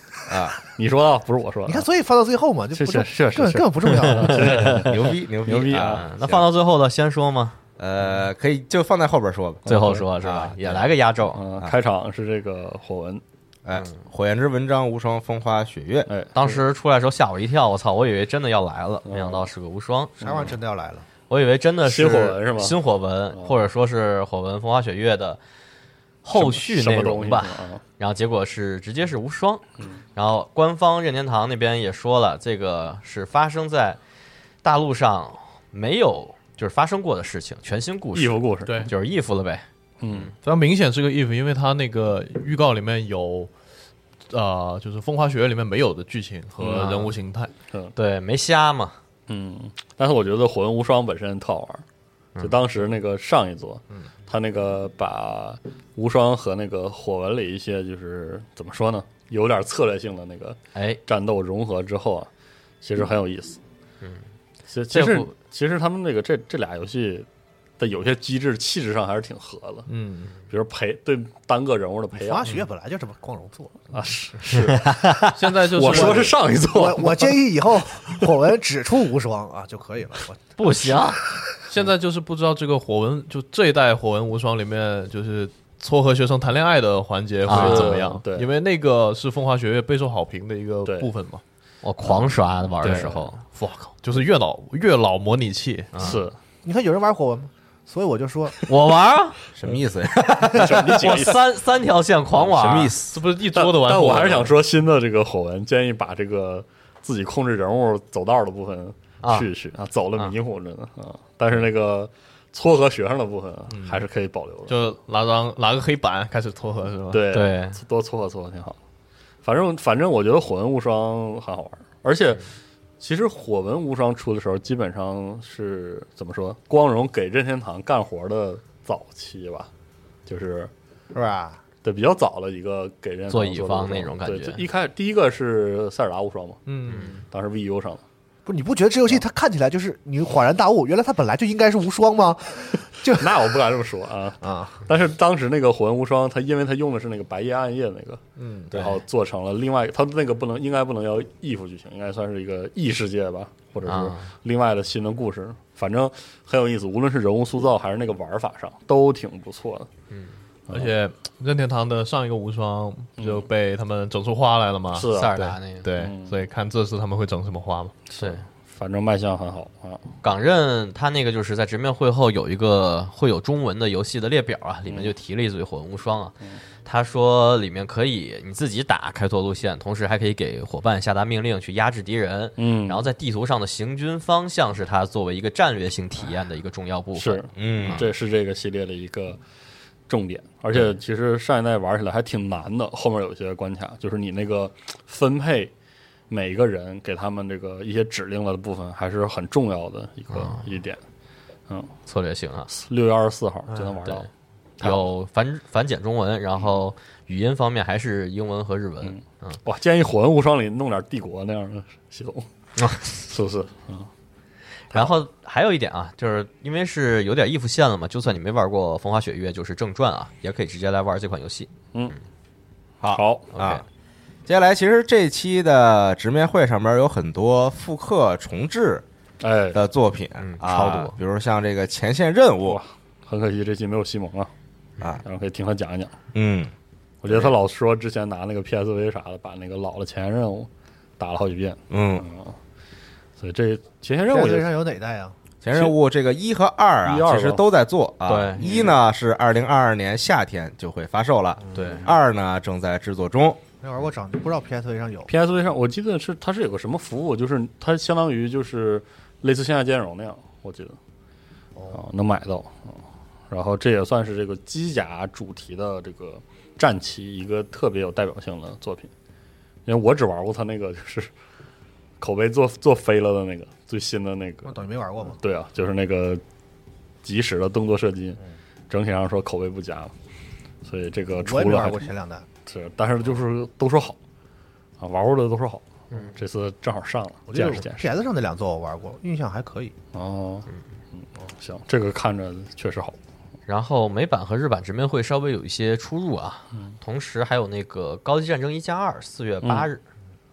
啊，你说的不是我说的。啊你看，所以放到最后嘛，就是不重，是是是根本根本不 重要。牛逼牛逼牛逼啊！嗯那放到最后的先说嘛，呃，可以就放在后边说吧，最后说是啊吧？也来个压轴。嗯，开场是这个火纹，哎，嗯火焰之纹章无双风花雪月，哎，当时出来的时候吓我一跳，我操！我以为真的要来了，没想到是个无双。啥玩意儿真的要来了？我以为真的是嗯新火纹是吗哦新火纹，或者说是火纹风花雪月的后续什内么东容西吧。啊？然后结果是直接是无双，然后官方任天堂那边也说了，这个是发生在大陆上没有就是发生过的事情，全新故艺事，术故事，对，就是 if 了呗。嗯，非常明显是个 if，因为它那个预告里面有，呃，就是《风花雪月》里面没有的剧情和嗯人物形态。对，没瞎嘛，嗯，但是我觉得《火纹无双》本身特好玩儿，就当时那个上一座，他那个把无双和那个火纹里一些就是怎么说呢，有点策略性的那个哎，战斗融合之后啊，其实很有意思。嗯，其其这实部其实他们那个这这俩游戏的有些机制气质上还是挺合的，嗯，比如培对单个人物的啊培滑养雪本来就这么光荣做。啊，是是， 现在就是我说是上一我座，我建议以后火纹只出无双啊就可以了。我不行， 现在就是不知道这个火纹，就这一代火纹无双里面，就是撮合学生谈恋爱的环节会怎么样？啊对因为那个是风华学院备受好评的一个对部分嘛。我狂刷玩的对时候，我靠，就是月老月老模拟器，是你看有人玩火纹吗？所以我就说，我玩儿，什么意思呀？是你解我意思。三三条线狂玩，什么意思？思？这不 是一但桌的玩但火我纹还是吗想说，新的这个火纹建议把这个自己控制人物走道的部分啊去一去啊，走了迷糊着呢啊。但是那个撮合学生的部分嗯啊还是可以保留的，就拿张拿个黑板开始撮合是吧？，对对，多撮合撮合挺好。反正反正我觉得火纹无双很好玩，而嗯且其实火纹无双出的时候，基本上是怎么说，光荣给任天堂干活的早期吧，就是 是吧？对比较早的一个给任天堂做乙的方无双那种感对觉就一开第一个是塞尔达无双嘛，嗯，当时 VU 上的。不是你不觉得这游戏它看起来就是你恍然大悟，原来它本来就应该是无双吗？那我不敢这么说啊啊！但是当时那个《火纹无双》，它因为它用的是那个白夜暗夜那个，嗯，然后做成了另外，它那个不能应该不能叫异服剧情，应该算是一个异世界吧，或者是啊另外的新的故事，反正很有意思。无论是人物塑造还是那个玩法上，都挺不错的。而且任天堂的上一个无双不就被他们整出花来了嘛？是塞啊，尔达那个，对，嗯所以看这次他们会整什么花嘛？是反正卖相很好啊。港任他那个就是在直面会后有一个会有中文的游戏的列表啊，里面就提了一嘴《火纹无双》啊，嗯他说里面可以你自己打开拓路线，同时还可以给伙伴下达命令去压制敌人，嗯然后在地图上的行军方向是他作为一个战略性体验的一个重要部分是，，嗯，啊这是这个系列的一个重点，而且其实上一代玩起来还挺难的，后面有一些关卡，就是你那个分配每个人给他们这个一些指令了的部分，还是很重要的一个、啊一点。策略性啊，六月二十四号就能玩哎到，有繁繁简中文，然后语音方面还是英文和日文，嗯，哇！建议《火纹无双》里弄点帝国那样的系统，啊是不是？然后还有一点啊，就是因为是有点异服线了嘛，就算你没玩过《风花雪月》，就是正传啊，也可以直接来玩这款游戏。 好好，啊。接下来，其实这期的直面会上面有很多复刻重置哎，的作品，嗯啊超多比如像这个前线任务哇，很可惜这期没有西蒙啊，啊然后可以听他讲一讲。嗯，我觉得他老说之前拿那个 PSV 啥的，把那个老的前任务打了好几遍，嗯，嗯，所以这前线任任务务就队是上有哪代啊？前任务这个一和二一二啊，吧其实都在做啊。对一呢是二零二二年夏天就会发售了，对，二呢正在制作中。没玩过长，不知道 PSV 上有 PSV 上，我记得是它是有个什么服务，就是它相当于就是类似线下兼容那样，我记得哦啊能买到啊。然后这也算是这个机甲主题的这个战旗一个特别有代表性的作品，因为我只玩过它那个就是口碑做做飞了的那个最新的那个哦我，等于没玩过嘛。对啊，就是那个即时的动作射击，嗯整体上说口碑不佳，所以这个出我也没了还玩过前两代，是，但是就是都说好啊，玩过的都说好。嗯，这次正好上了，我觉见得识嗯见识。 PS 上那两座我玩过，印象还可以。哦，嗯，行，这个看着确实好。然后美版和日版直面会稍微有一些出入啊，嗯同时还有那个《高级战争一加二》，四月八嗯日、因为